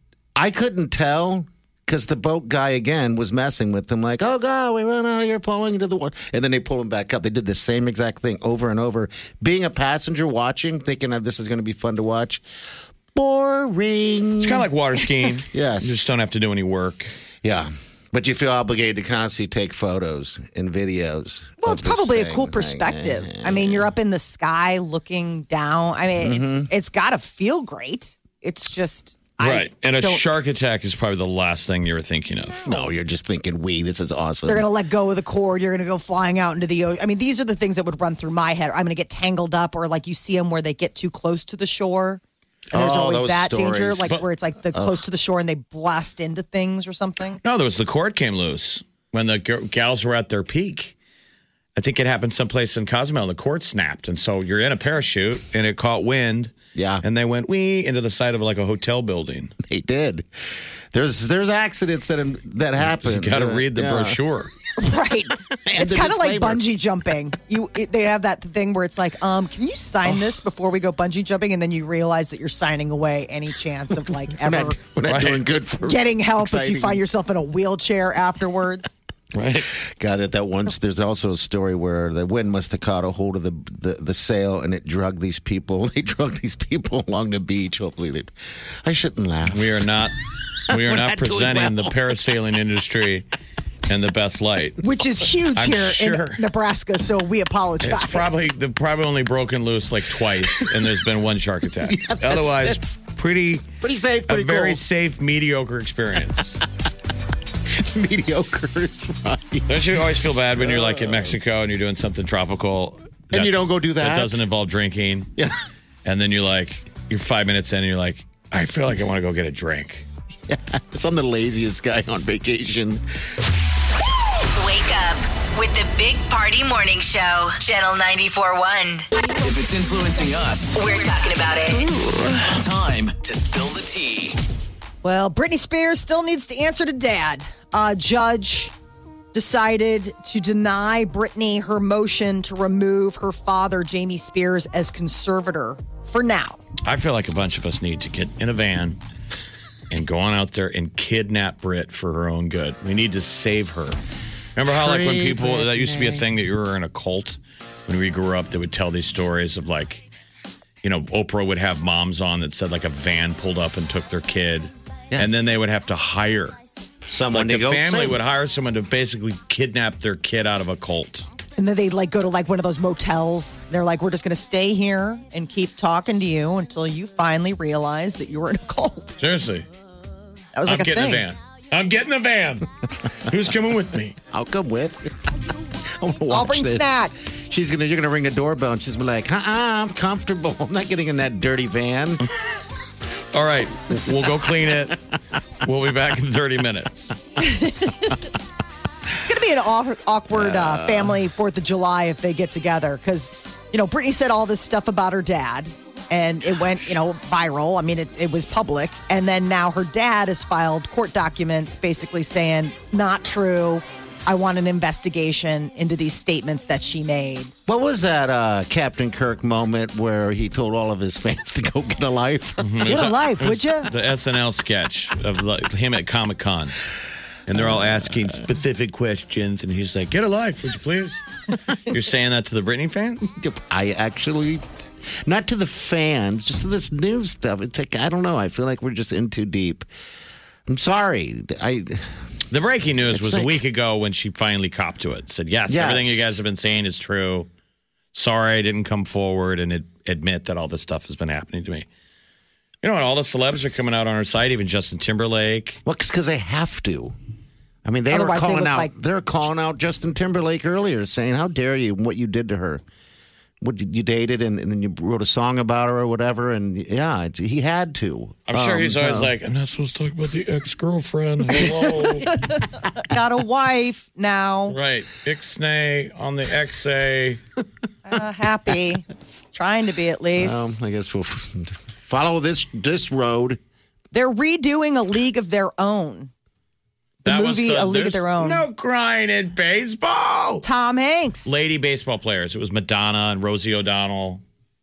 I couldn't tell because the boat guy again was messing with them, like, "Oh God, we ran out of here, falling into the water," and then they pull him back up. They did the same exact thing over and over. Being a passenger watching, thinking of this is going to be fun to watch, boring. It's kind of like water skiing. Yes. You just don't have to do any work. yeah, but you feel obligated to constantly take photos and videos. Well, of it's this probably a thing. cool Like, eh, perspective. I mean, you're up in the sky looking down. I mean, Mm-hmm. it's it's got to feel great. It's just Right. I and a don't- shark attack is probably the last thing you were thinking of. No, you're just thinking, "We, this is awesome." They're going to let go of the cord. You're going to go flying out into the ocean. I mean, these are the things that would run through my head. I'm going to get tangled up, or like you see them where they get too close to the shore. And there's Oh, always those that danger, stories. like But- where it's like the close to the shore and they blast into things or something. No, there was the cord came loose when the g- gals were at their peak. I think it happened someplace in Cozumel. The cord snapped. And so you're in a parachute and it caught wind. yeah, And they went wee into the side of like a hotel building. they did. There's there's accidents that that happen. You got to Yeah, read the yeah. brochure. Right. And it's the kind of like disclaimer. bungee jumping. You it, they have that thing where it's like, um, can you sign this before we go bungee jumping? And then you realize that you're signing away any chance of like We're ever not, we're not doing good for getting help if you exciting. find yourself in a wheelchair afterwards. Right. Got it. That once there's also a story where the wind must have caught a hold of the the, the sail and it drug these people. They drugged these people along the beach. Hopefully, they. I shouldn't laugh. We are not. We are We're not, not doing presenting well. the parasailing industry in the best light. which is huge I'm here sure. in Nebraska. So we apologize. It's probably they've probably only broken loose like twice, and there's been one shark attack. that's Otherwise, it. pretty pretty safe, a pretty very cool. safe, mediocre experience. mediocre is right. Don't you always feel bad when you're like in Mexico and you're doing something tropical And you that's- don't go do that? doesn't involve drinking? Yeah. and then you're like you're five minutes in and you're like I feel like I want to go get a drink. Yeah. I'm the laziest guy on vacation. Wake up with the Big Party Morning Show, Channel 94.1. If it's influencing us, We're talking about it. time to spill the tea. Well, Britney Spears still needs to answer to dad. A judge decided to deny Britney her motion to remove her father, Jamie Spears, as conservator for now. I feel like a bunch of us need to get in a van and go on out there and kidnap Brit for her own good. We need to save her. Remember how like when Free people that used to be a Britney. thing that you were in a cult when we grew up that would tell these stories of like you know Oprah would have moms on that said like a van pulled up and took their kid and then they would have to hire someone like to the go family save. would hire someone to basically kidnap their kid out of a cult. And then they like go to like one of those motels. They're like, we're just going to stay here and keep talking to you until you finally realize that you were in a cult. Seriously. That was like I'm a getting thing. a van. I'm getting a van. Who's coming with me? I'll come with. I wanna I'll watch bring this. snacks. She's gonna. You're gonna ring a doorbell, and she's gonna be like, "Uh-uh, I'm comfortable. I'm not getting in that dirty van." All right, we'll go clean it. We'll be back in 30 minutes. It's going to be an aw- awkward uh, family Fourth of July if they get together because, you know, Britney said all this stuff about her dad and it went, you know, viral. I mean, it, it was public. And then now her dad has filed court documents basically saying, not true. I want an investigation into these statements that she made. What was that uh, Captain Kirk moment where he told all of his fans to go get a life? Hmm. Get a life, would you? The SNL sketch of like, him at Comic Con. And they're all asking specific questions. And he's like, get a life, would you please? You're saying that to the Britney fans? I actually, not to the fans, just to this new stuff. It's like I don't know. I feel like we're just in too deep. I'm sorry. I The breaking news It's was like- a week ago when she finally copped to it. Said, yes, Yes. everything you guys have been saying is true. Sorry I didn't come forward and ad- admit that all this stuff has been happening to me. You know, and all the celebs are coming out on her side, even Justin Timberlake. well, because they have to. I mean, they Otherwise, were they calling look out. like- they're calling out Justin Timberlake earlier, saying, "How dare you? and What you did to her? What you- you dated, and, and then you wrote a song about her or whatever." And yeah, it- he had to. I'm sure Um, he's always uh, like, I'm not supposed to talk about the ex girlfriend. Hello. Got a wife now, right. Ixnay on the XA. uh, happy, trying to be at least. Um, I guess we'll follow this this road. They're redoing a league of their own. The That was movie A League there's of Their Own. No crying in baseball. Tom Hanks. Lady baseball players. It was Madonna and Rosie O'Donnell.